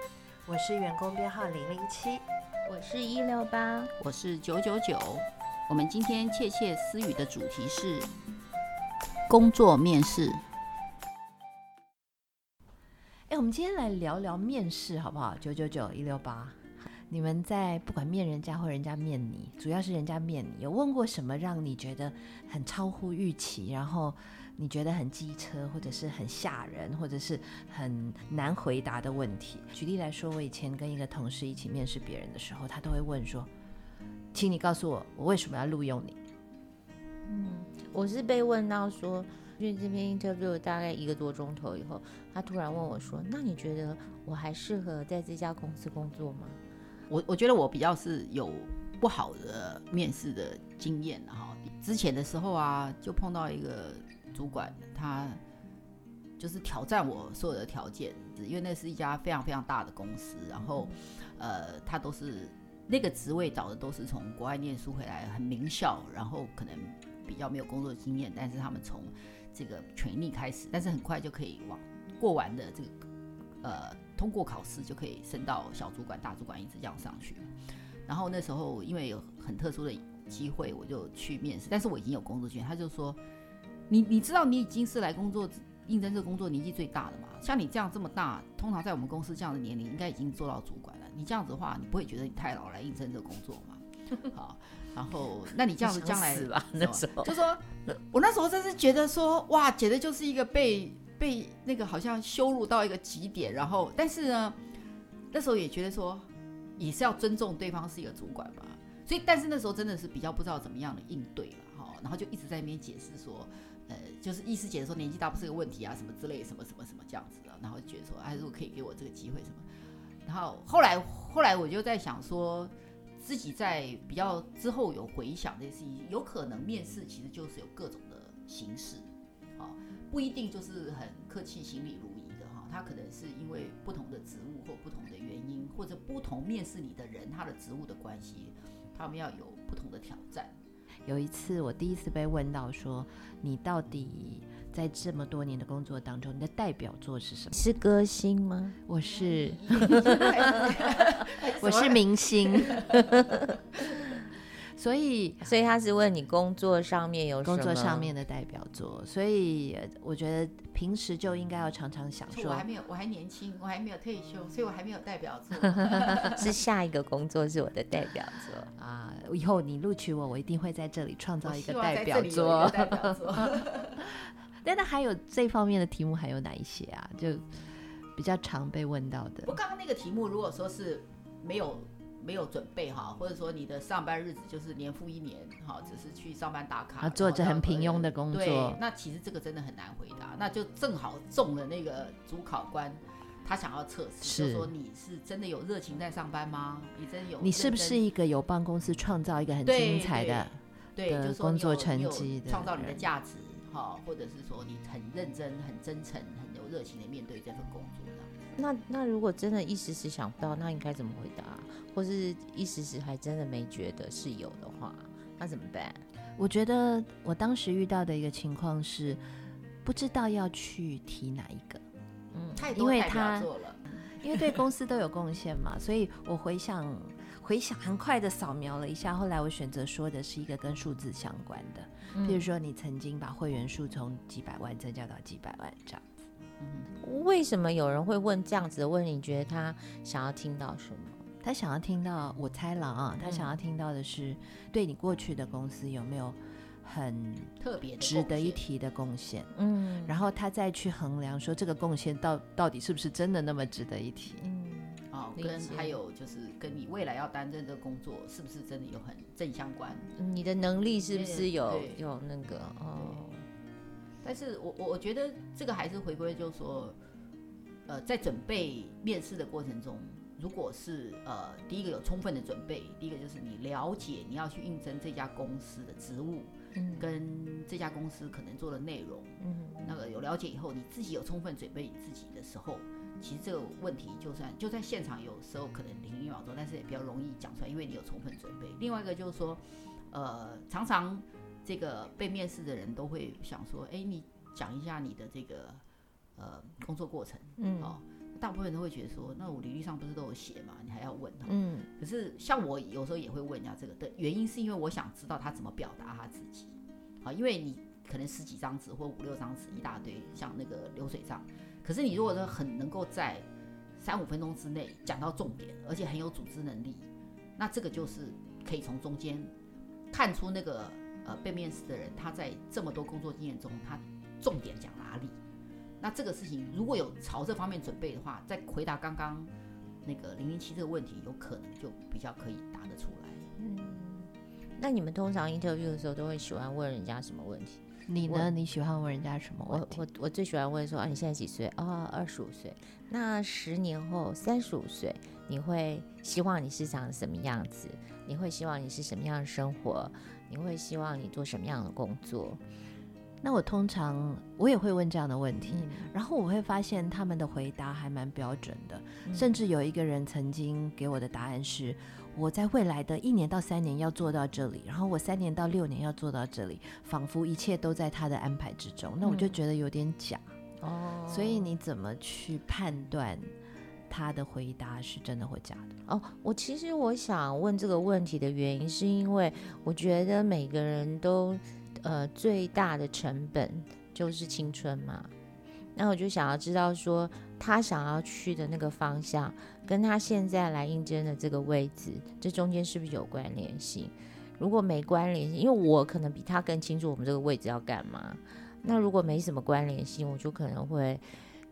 我是员工编号零零七，我是一六八，我是九九九。我们今天窃窃私语的主题是工作面试。哎，我们今天来聊聊面试好不好？九九九一六八。你们在不管面人家或人家面你，主要是人家面你，有问过什么让你觉得很超乎预期，然后你觉得很机车，或者是很吓人，或者是很难回答的问题？举例来说，我以前跟一个同事一起面试别人的时候，他都会问说：“请你告诉我，我为什么要录用你？”嗯，我是被问到说，因为这边 interview 大概一个多钟头以后，他突然问我说：“那你觉得我还适合在这家公司工作吗？”我我觉得我比较是有不好的面试的经验哈。之前的时候啊，就碰到一个主管，他就是挑战我所有的条件，因为那是一家非常非常大的公司，然后呃，他都是那个职位找的都是从国外念书回来，很名校，然后可能比较没有工作经验，但是他们从这个 trainee 开始，但是很快就可以往过完的这个呃。通过考试就可以升到小主管、大主管，一直这样上去。然后那时候因为有很特殊的机会，我就去面试。但是我已经有工作经验，他就说：“你你知道你已经是来工作应征这个工作年纪最大的嘛？像你这样这么大，通常在我们公司这样的年龄，应该已经做到主管了。你这样子的话，你不会觉得你太老来应征这个工作吗？好，然后那你这样子将来吧，那时候就说，我那时候真是觉得说，哇，简直就是一个被。”被那个好像羞辱到一个极点，然后但是呢，那时候也觉得说也是要尊重对方是一个主管吧，所以但是那时候真的是比较不知道怎么样的应对了哈，然后就一直在那边解释说，呃，就是意思解释说年纪大不是个问题啊，什么之类什么什么什么这样子的，然后觉得说哎，如果可以给我这个机会什么，然后后来后来我就在想说，自己在比较之后有回想这些事情，有可能面试其实就是有各种的形式。不一定就是很客气、行礼如仪的哈，他可能是因为不同的职务或不同的原因，或者不同面试你的人他的职务的关系，他们要有不同的挑战。有一次我第一次被问到说，你到底在这么多年的工作当中，你的代表作是什么？是歌星吗？我是，我是明星。所以，所以他是问你工作上面有什么工作上面的代表作，所以我觉得平时就应该要常常想说，我还没有，我还年轻，我还没有退休，所以我还没有代表作 是下一个工作是我的代表作 啊！以后你录取我，我一定会在这里创造一个代表作。代表作。但那还有这方面的题目还有哪一些啊？就比较常被问到的。我刚刚那个题目，如果说是没有。没有准备哈，或者说你的上班日子就是年复一年哈，只是去上班打卡，做着很平庸的工作。对，那其实这个真的很难回答。那就正好中了那个主考官，他想要测试，就说你是真的有热情在上班吗？你真有？你是不是一个有帮公司创造一个很精彩的对，对，的工作成绩的，创造你的价值哈，或者是说你很认真、很真诚、很有热情的面对这份工作。那那如果真的一时时想不到，那应该怎么回答？或是一时时还真的没觉得是有的话，那怎么办？我觉得我当时遇到的一个情况是，不知道要去提哪一个。嗯，太多代表作了。因为对公司都有贡献嘛，所以我回想回想很快的扫描了一下，后来我选择说的是一个跟数字相关的，嗯、比如说你曾经把会员数从几百万增加到几百万这样。嗯，为什么有人会问这样子的问题？你觉得他想要听到什么？他想要听到，我猜了啊，他想要听到的是，对你过去的公司有没有很特别值得一提的贡献？嗯，然后他再去衡量说这个贡献到到底是不是真的那么值得一提？嗯，哦，跟还有就是跟你未来要担任的工作是不是真的有很正相关？你的能力是不是有有那个哦？但是我我我觉得这个还是回归，就是说，呃，在准备面试的过程中，如果是呃第一个有充分的准备，第一个就是你了解你要去应征这家公司的职务，嗯，跟这家公司可能做的内容，嗯，那个有了解以后，你自己有充分准备你自己的时候，其实这个问题就算就在现场有时候可能零一秒钟，但是也比较容易讲出来，因为你有充分准备。另外一个就是说，呃，常常。这个被面试的人都会想说，哎，你讲一下你的这个呃工作过程，嗯，哦，大部分人都会觉得说，那我履历上不是都有写嘛，你还要问他，嗯，可是像我有时候也会问人家这个的原因，是因为我想知道他怎么表达他自己，好，因为你可能十几张纸或五六张纸一大堆，像那个流水账，可是你如果说很能够在三五分钟之内讲到重点，而且很有组织能力，那这个就是可以从中间看出那个。呃，被面试的人，他在这么多工作经验中，他重点讲哪里？那这个事情如果有朝这方面准备的话，在回答刚刚那个零零七这个问题，有可能就比较可以答得出来。嗯，那你们通常 interview 的时候都会喜欢问人家什么问题？你呢？你喜欢问人家什么问题？我我我最喜欢问说啊，你现在几岁？啊，二十五岁。那十年后三十五岁，你会希望你是长什么样子？你会希望你是什么样的生活？你会希望你做什么样的工作？那我通常我也会问这样的问题，嗯、然后我会发现他们的回答还蛮标准的，嗯、甚至有一个人曾经给我的答案是：我在未来的一年到三年要做到这里，然后我三年到六年要做到这里，仿佛一切都在他的安排之中。那我就觉得有点假哦。所以你怎么去判断？他的回答是真的或假的？哦，我其实我想问这个问题的原因，是因为我觉得每个人都，呃，最大的成本就是青春嘛。那我就想要知道说，他想要去的那个方向，跟他现在来应征的这个位置，这中间是不是有关联性？如果没关联性，因为我可能比他更清楚我们这个位置要干嘛。那如果没什么关联性，我就可能会。